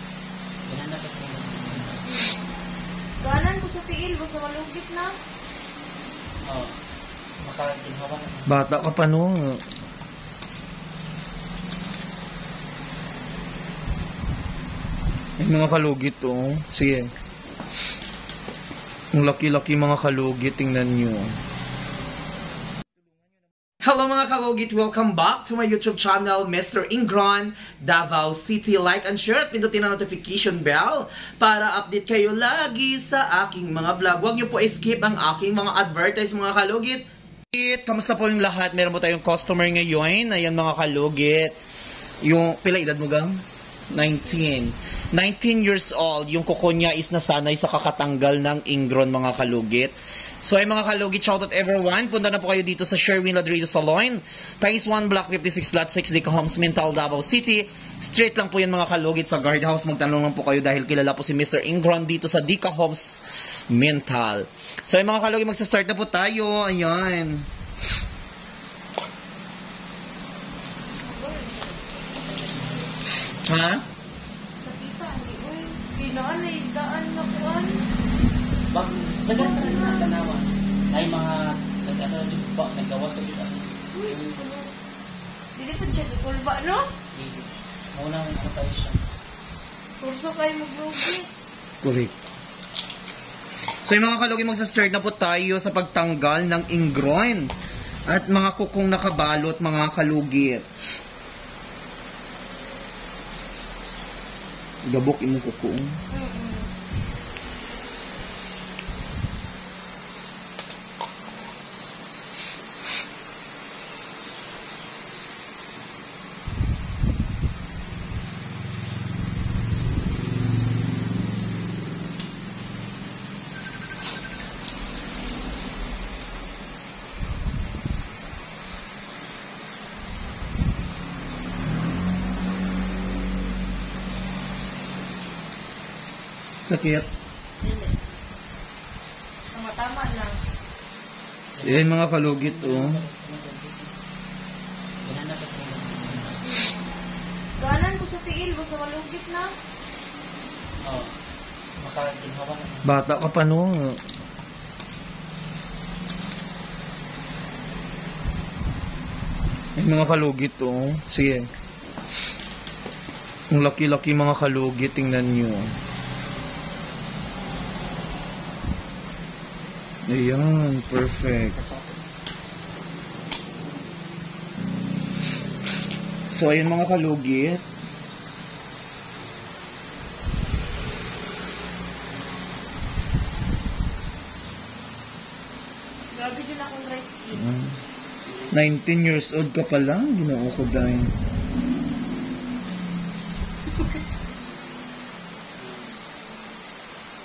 Ganan ko sa tiil, basta malugit na. Oo. Makaginhawa na. Bata ka pa, no? Ay, mga kalugit, oh. Sige. Ang laki-laki mga kalugit, tingnan nyo. Hello mga kalugit! Welcome back to my YouTube channel, Mr. Ingron, Davao City. Like and share at pindutin ang notification bell para update kayo lagi sa aking mga vlog. Huwag niyo po skip ang aking mga advertise mga kalugit. Kamusta po yung lahat? Meron mo tayong customer ngayon. Ayan mga kalugit. Yung, pila edad mo gang? 19. 19 years old. Yung kuko niya is nasanay sa kakatanggal ng ingron mga kalugit. So ay mga kalugit, shoutout everyone. Punta na po kayo dito sa Sherwin Ladrido Salon. Phase 1, Block 56, Lot 6, Dica Homes, Mintal, Davao City. Straight lang po yan mga kalugit sa guardhouse. Magtanong lang po kayo dahil kilala po si Mr. Ingron dito sa Dica Homes, Mintal. So ay mga kalugit, magsa-start na po tayo. Ayan. Ha? Sa kita, hindi ko. Pinaan ay daan na kuan. Pag dagan ka rin ng tanawa, ay mga nag-ano yung ba, nagawa sa ano? Dili pa siya gikulba, no? Mauna ang ano tayo siya. Kurso kayo maglugit. Correct. So yung mga kalugi, magsa-start na po tayo sa pagtanggal ng ingroin at mga kukong nakabalot, mga kalugit. Gabok imo kukong. Mm-mm. Sakit. Tama-tama lang. Eh, mga kalugit, oh. Ganan ko sa tiil, basta malugit na. Na. Bata ka pa, no? Eh, mga kalugit, oh. Sige. Ang laki-laki mga kalugit, tingnan nyo. Ayan, perfect. So, ayun mga kalugit. Grabe din akong skin. Ah. 19 years old ka pa lang, ginoo ko dahil.